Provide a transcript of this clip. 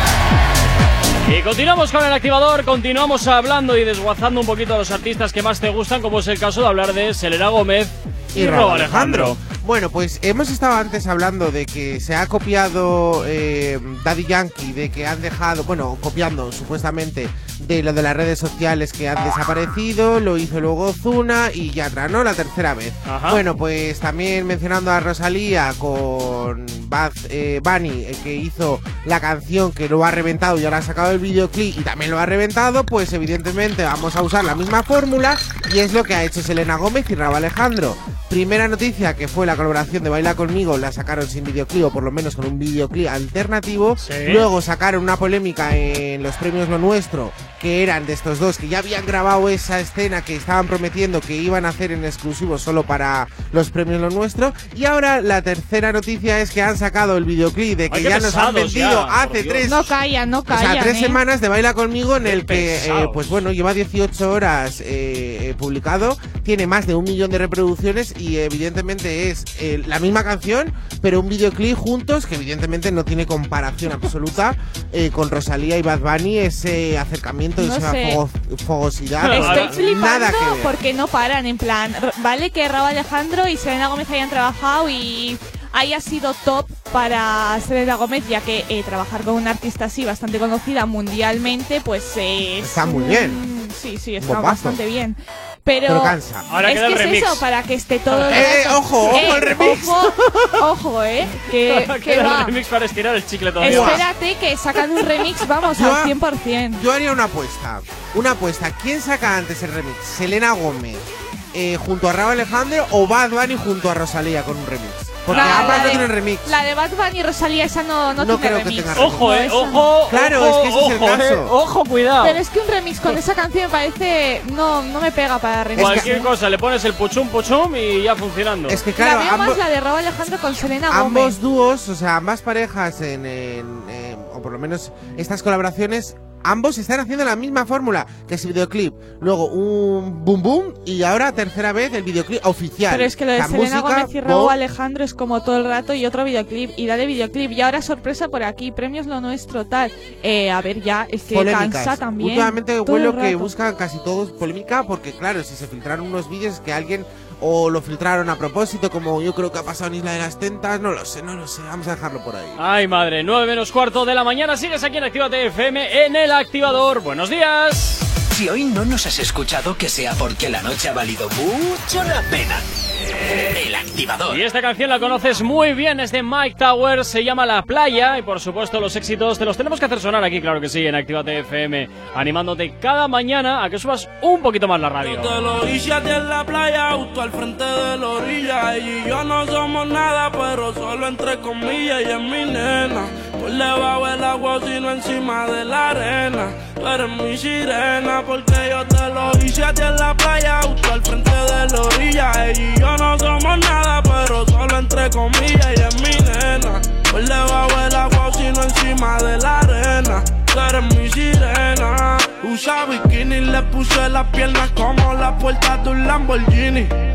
Y continuamos con el activador, continuamos hablando y desguazando un poquito a los artistas que más te gustan, como es el caso de hablar de Selena Gómez y, Rob Alejandro. Bueno, pues hemos estado antes hablando de que se ha copiado eh, Daddy Yankee, de que han dejado, bueno, copiando supuestamente de lo de las redes sociales que han desaparecido, lo hizo luego Ozuna y Yatra, ¿no? La tercera vez. Ajá. Bueno, pues también mencionando a Rosalía con Bad eh, Bunny, eh, que hizo la canción que lo ha reventado y ahora ha sacado el videoclip y también lo ha reventado, pues evidentemente vamos a usar la misma fórmula y es lo que ha hecho Selena Gómez y Rabo Alejandro. Primera noticia que fue la colaboración de Baila Conmigo, la sacaron sin videoclip o por lo menos con un videoclip alternativo. Luego sacaron una polémica en los premios Lo Nuestro, que eran de estos dos que ya habían grabado esa escena que estaban prometiendo que iban a hacer en exclusivo solo para los premios Lo Nuestro. Y ahora la tercera noticia es que han sacado el videoclip de que Ay, ya nos han vendido ya, hace tres No callan, no o callan. sea, tres ¿eh? semanas de Baila Conmigo en el que, eh, pues bueno, lleva 18 horas eh, publicado, tiene más de un millón de reproducciones y evidentemente es eh, la misma canción, pero un videoclip juntos que evidentemente no tiene comparación absoluta eh, con Rosalía y Bad Bunny, ese acercamiento, No esa fogosidad. Estoy flipando Nada que ver. porque no paran, en plan, vale que Rabo Alejandro y Selena Gómez hayan trabajado y haya sido top para Selena Gómez, ya que eh, trabajar con una artista así bastante conocida mundialmente, pues es Está muy bien. Sí, sí, está bastante bien. Pero, Pero cansa. Ahora es queda que el es remix. eso, para que esté todo el Eh, rato- ojo, ojo, Eh, el remix. Ojo, ojo, eh, que, que Queda va. el remix para estirar el chicle todavía. Espérate que sacan un remix, vamos, Yo- al 100%. Yo haría una apuesta. Una apuesta. ¿Quién saca antes el remix? ¿Selena Gómez eh, junto a Rabo Alejandro o Bad Bunny junto a Rosalía con un remix? Porque La- ambas la no de- tienen remix. La de Bad Bunny y Rosalía, esa no, no, No tiene creo que remix. tenga remix. Ojo, eh, ojo, no. Claro, ojo, es que ese es el ojo, caso. eh, ojo, cuidado. Pero es que un remix con esa canción me parece. No, no me pega para remix. Cualquier cosa, le pones el puchum puchum y ya funcionando. Es que la claro, veo ambos, más la de Rabo Alejandro con Selena Gómez. ambos dúos, o sea, ambas parejas en, en- en- o por lo menos estas colaboraciones, ambos están haciendo la misma fórmula, que es videoclip, luego un boom boom y ahora tercera vez el videoclip oficial. Pero es que lo de La Selena música, Gómez y Alejandro es como todo el rato y otro videoclip y dale videoclip. Y ahora sorpresa por aquí, premios lo nuestro, tal. Eh, a ver, ya, es que polémicas. cansa también. Últimamente huelo el que buscan casi todos polémica porque claro, si se filtraron unos vídeos que alguien o lo filtraron a propósito, como yo creo que ha pasado en Isla de las Tentas, no lo sé, no lo sé, vamos a dejarlo por ahí. Ay, madre, 9 menos cuarto de la mañana. Sigues aquí en Actívate FM en el activador. Buenos días. Si hoy no nos has escuchado, que sea porque la noche ha valido mucho la pena. El activador. Y esta canción la conoces muy bien, es de Mike Towers, se llama La Playa y por supuesto los éxitos te los tenemos que hacer sonar aquí, claro que sí, en Actívate FM, animándote cada mañana a que subas un poquito más la radio. Te lo hice a ti en la playa, justo al frente de la orilla. Y yo no somos nada, pero solo entre comillas. Es mi nena, por debajo del agua, sino encima de la arena. Tú eres mi sirena, porque yo te lo hice a ti en la playa, justo al frente de la orilla. Ella y yo no somos nada, pero solo entre comillas, ella es mi nena. Por debajo el agua, sino encima de la arena. Tú eres mi sirena. Usa bikini, le puse las piernas como la puerta de un Lamborghini.